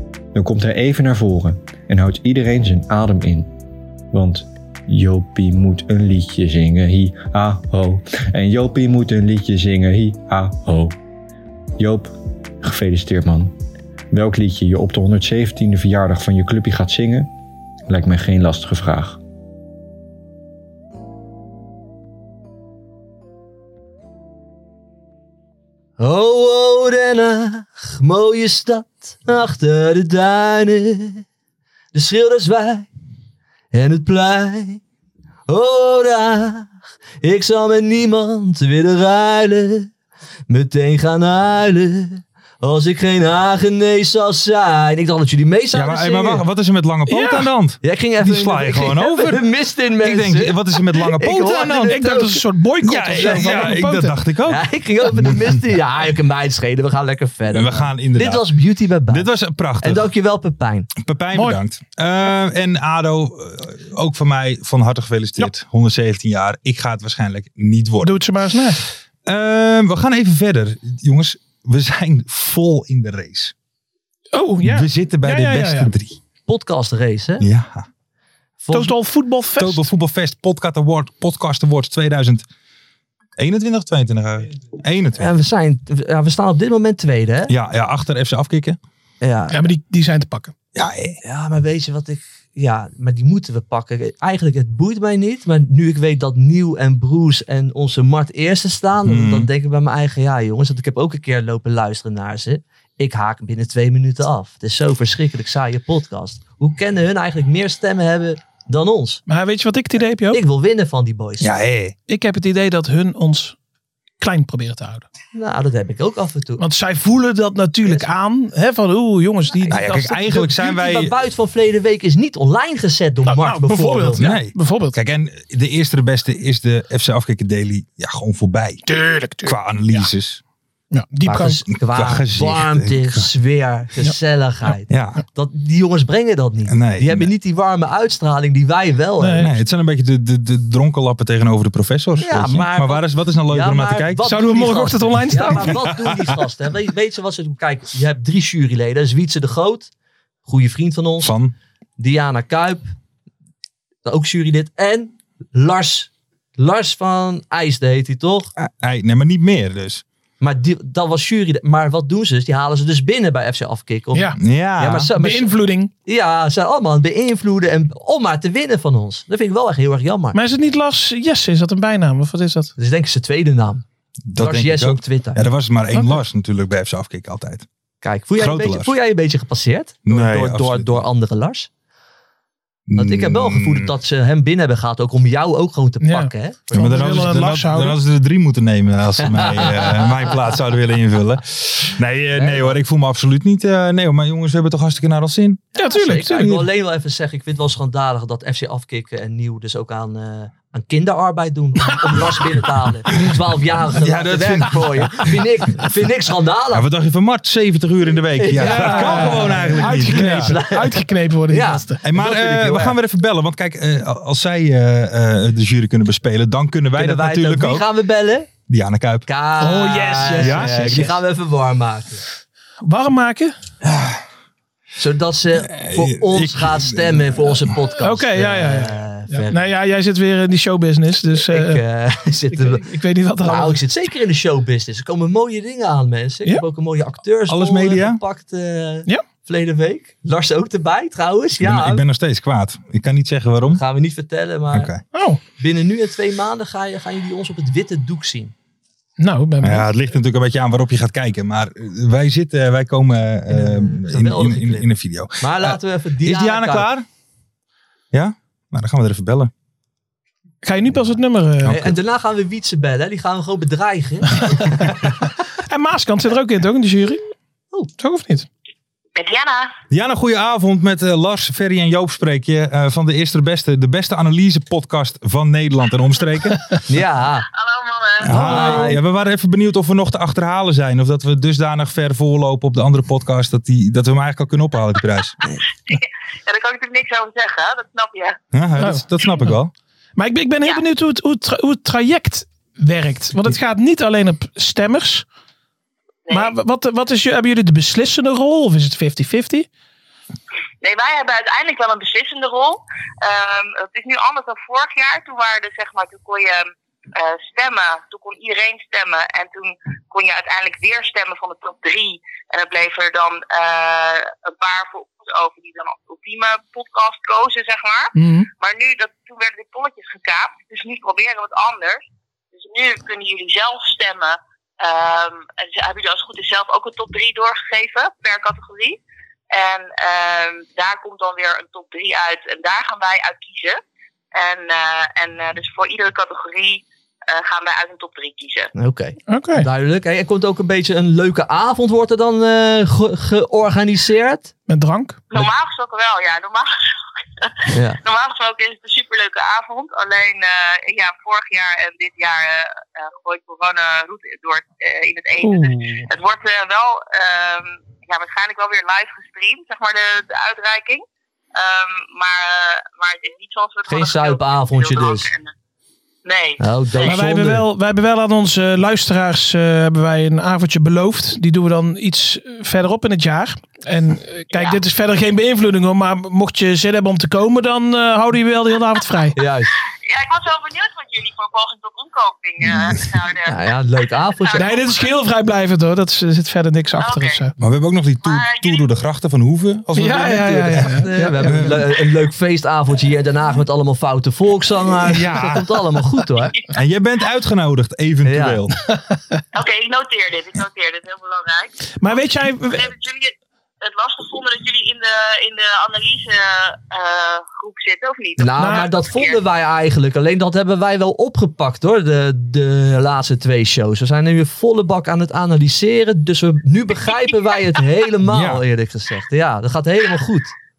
Dan komt hij even naar voren en houdt iedereen zijn adem in. Want Jopie moet een liedje zingen, hi ha ho. En Jopie moet een liedje zingen, hi ha ho. Joop, gefeliciteerd man. Welk liedje je op de 117e verjaardag van je clubje gaat zingen, lijkt mij geen lastige vraag. Ho, ho, Den Haag, oh, mooie stad achter de duinen. De schilderswei en het plein. Ho, Den Haag, ik zal met niemand willen ruilen. Meteen gaan huilen, als ik geen Hagenees zal zijn. Ik dacht dat jullie mee ja, zouden maar, maar wacht, zingen. wat is er met lange poot Ja. aan de hand? Ja, ik ging even Die sla je ik ging gewoon even over. De mist in, Ik mensen. denk, wat is er met lange poot hoorde aan de het hand? Ik dacht dat is een soort boycott Ja, of ja, zo. van ja, lange ik- dat poten. dacht ik ook. Ja, ik ging over de mist in. Ja, ik kan mij het schelen. We gaan lekker verder. En we gaan inderdaad. Dit was Beauty bij Baan. Dit was prachtig. En dankjewel Pepijn. Pepijn, Mooi. bedankt. Eh, en Ado, eh, ook van mij van harte gefeliciteerd. 117 jaar. Ik ga het waarschijnlijk niet worden. Doe het ze maar eens na. Eh, we gaan even verder. Jongens, we zijn vol in de race. Oh ja. We zitten bij Ja, de ja, ja, beste ja. drie. Podcast race, hè? Ja. Volgens- Total Voetbalfest. Total Voetbalfest Podcast Award, Podcast Awards 2000. 21 of 22 eigenlijk? 21. En we, zijn, ja, we staan op dit moment tweede, hè? Ja, ja, achter FC afkikken. Ja. Ja, maar die, die zijn te pakken. Ja, ja, maar weet je wat ik... Ja, maar die moeten we pakken. Eigenlijk, het boeit mij niet. Maar nu ik weet dat Nieuw en Bruce en onze Mart eerste staan... dan- Mhm. Dan denk ik bij mijn eigen... Ja, jongens, want ik heb ook een keer lopen luisteren naar ze. Ik haak binnen twee minuten af. Het is zo verschrikkelijk saaie podcast. Hoe kennen hun eigenlijk meer stemmen hebben dan ons? Maar weet je wat ik het idee heb, Joop? Ik wil winnen van die boys. hé. Ik heb het idee dat hun ons klein proberen te houden. Nou, dat heb ik ook af en toe. Want zij voelen dat natuurlijk aan. Hè, van, oeh, jongens, die... Nou ja, dat- kijk, eigenlijk zijn Maar wij... buiten van verleden week is niet online gezet door Nou, Mark nou, bijvoorbeeld. bijvoorbeeld. Nee. Bijvoorbeeld. Kijk, en de eerste de beste is de FC Afkikken Daily ja, gewoon voorbij. tuurlijk, Qua analyses. Ja, diep Maar ges- Qua qua gezicht, warmte, eh, qua- sfeer, gezelligheid. Ja. Dat, die jongens brengen dat niet. Nee, die hebben nee. niet die warme uitstraling die wij wel Nee. hebben. Nee, het zijn een beetje de, de, de dronken lappen tegenover de professors. Ja, weet je. maar- maar waar is, wat is nou leuk om naar te maar kijken? wat Zouden we doen die morgenochtend gasten? online staan? Ja, maar wat doen die gasten? hè? Weet, weet je wat ze doen? Kijk, je hebt drie juryleden. Zwietse de Groot, goede vriend van ons. Van, Diana Kuip, ook jurylid. En Lars. Lars van IJsde heet hij toch? eh, ei, nee, maar niet meer dus. Maar die, dat was jury. Maar wat doen ze? Dus Die halen ze dus binnen bij FC Afkikken. om- Ja, Ja, Ja, maar, ze- maar ze- beïnvloeding. ja, ze zijn allemaal aan het beïnvloeden en, om maar te winnen van ons. Dat vind ik wel echt heel erg jammer. Maar is het niet Lars Jesse? Is dat een bijnaam? Of wat is dat? Dat is denk ik zijn tweede naam. dat Lars denk Jess ik ook. op Twitter. Ja, er was maar één Oké. Lars natuurlijk bij FC Afkikken altijd. Kijk, voel jij, je een Grote beetje, Lars. voel jij je een beetje gepasseerd? Nee, door, door, absoluut door niet. andere Lars? Want ik heb wel Mm. gevoeld dat ze hem binnen hebben gehad. Ook om jou ook gewoon te Ja. pakken. Hè? Ja, maar dan We hadden, ze, willen dan, Lars had- dan houden. hadden ze er drie moeten nemen als ze mij, eh, mijn plaats zouden willen invullen. Nee, eh, nee hoor, ik voel me absoluut niet. eh, nee hoor, maar jongens, we hebben toch hartstikke naar ons zin. Ja, tuurlijk. Zeker. Ik wil tuurlijk. alleen wel even zeggen. Ik vind het wel schandalig dat FC Afkikken en Nieuw dus ook aan... eh, aan kinderarbeid doen om, om Lars binnen te halen. 12-jarige Ja, ja, dat dat werk voor je. Vind ik, vind ik schandalig. Ja, wat dacht je van Mart? 70 uur in de week. Ja, Ja. dat kan gewoon eigenlijk niet. Ja. Uitgeknepen. Uitgeknepen worden die Ja. gasten. Hey, maar Dat vind ik eh, heel we erg. gaan weer even bellen. Want kijk, eh, als zij eh, eh, de jury kunnen bespelen, dan kunnen wij Kunnen dat wij het natuurlijk ook- ook. Wie gaan we bellen? Diana Kuip. Kaas. Oh, yes, yes, Ja, yes, kijk, yes, Die yes. gaan we even warm maken. Warm maken? Zodat ze voor eh, ons ik- gaat stemmen voor onze podcast. Oké, ja, ja, ja. Eh, Ja. Ferry. Nou ja, jij zit weer in die showbusiness. Dus eh, Ik ik, eh, zit er... ik, weet niet wat er Nou, allemaal ik zit zeker in de showbusiness. Er komen mooie dingen aan, mensen. Ik Ja? heb ook een mooie acteurs Alles media? gepakt eh, Ja? verleden week. Lars ook erbij, trouwens. Ik ben- Ja, ik ben nog steeds kwaad. Ik kan niet zeggen waarom. gaan we niet vertellen, maar Oké. Oh, binnen nu en twee maanden ga je, gaan jullie ons op het witte doek zien. nou, ik ben Nou benieuwd. Ja, het ligt natuurlijk een beetje aan waarop je gaat kijken. Maar eh, wij zitten, wij komen eh, in, in, geweldige in, in een video. Maar laten we even Diana, Is Diana kijken. klaar? Ja? Nou, dan gaan we er even bellen. Ga je nu pas het nummer... eh, Ja. En daarna gaan we Wietse bellen. Die gaan we gewoon bedreigen. En Maaskant zit er ook in, toch? In de jury? Oh. Toch of niet? Met Jana. Diana, goedenavond. Met eh, Lars, Ferry en Joop spreek je eh, van de Eerste de Beste. De beste analyse podcast van Nederland en omstreken. ja. Hallo mannen. Hi. Ah, Ja, we waren even benieuwd of we nog te achterhalen zijn. Of dat we dusdanig ver voorlopen op de andere podcast. Dat, die, dat we hem eigenlijk al kunnen ophalen, die prijs. Ja, daar kan ik natuurlijk niks over zeggen, hè? dat snap je. Ja, Oh. dat, dat snap ik wel. Maar ik ben, ik ben heel Ja. benieuwd hoe het, hoe, het tra- hoe het traject werkt. Want het gaat niet alleen op stemmers. Nee. Maar wa- wat, wat is, je- hebben jullie de beslissende rol? Of is het 50-50? Nee, wij hebben uiteindelijk wel een beslissende rol. Ehm, het is nu anders dan vorig jaar. Toen, waren er, zeg maar, toen kon je eh, stemmen, toen kon iedereen stemmen. En toen kon je uiteindelijk weer stemmen van de top drie. En dat bleef er dan eh, een paar voor ons over die dan als ultieme podcast kozen, zeg maar. Maar nu, dat, toen werden de polletjes gekaapt. Dus nu proberen we wat anders. Dus nu kunnen jullie zelf stemmen. Ehm, en ze hebben jullie als het goed is zelf ook een top 3 doorgegeven per categorie. En ehm, daar komt dan weer een top 3 uit. En daar gaan wij uit kiezen. En, eh, en eh, dus voor iedere categorie eh, gaan wij uit een top 3 kiezen. Oké, Oké. duidelijk. Hey, er komt ook een beetje een leuke avond, wordt er dan eh, ge- georganiseerd? Met drank? Normaal gesproken wel, ja. Normaal Ja. Normaal gesproken is het een superleuke avond. Alleen eh, ja, vorig jaar en dit jaar eh, eh, gooit corona roet door eh, in het eten. Dus Oeh. het wordt eh, wel ehm, ja, waarschijnlijk wel weer live gestreamd, zeg maar, de, de uitreiking. Ehm, maar, eh, maar het is niet zoals we het Geen hadden gewild. zuipavondje Heel dus. dronken. Nee. Nou, dat Maar Maar wij zonde. hebben, wel, wij hebben wel aan onze luisteraars eh, hebben wij een avondje beloofd. Die doen we dan iets eh, verderop in het jaar. En eh, kijk, Ja. dit is verder geen beïnvloeding hoor. Maar mocht je zin hebben om te komen, dan eh, houden we je wel de hele avond vrij. Juist. Ja, ik was wel benieuwd wat jullie voor poging tot omkoping eh, zouden... Nou ja, leuk avondje. Nee, dit is geheel vrijblijvend hoor. Dat is- er zit verder niks achter Oké. of zo. Maar we hebben ook nog die tour, Maar tour door de grachten van Hoeven. Als we Ja, willen. ja, ja, ja. Eh, we hebben een, le- een leuk feestavondje hier in Den Haag met allemaal foute volkszangers. Ja. Dat komt allemaal goed hoor. En jij bent uitgenodigd, eventueel. Oké, ik noteer dit. Ik noteer dit. Heel belangrijk. Maar weet jij, Ik heb dat jullie het was gevonden dat jullie in de, in de analysegroep zitten, of niet? Nou, Nou, maar dat vonden wij eigenlijk. Alleen dat hebben wij wel opgepakt hoor, de, de laatste twee shows. We zijn nu weer volle bak aan het analyseren. Dus we, nu begrijpen wij het helemaal, eerlijk gezegd. Ja, dat gaat helemaal goed.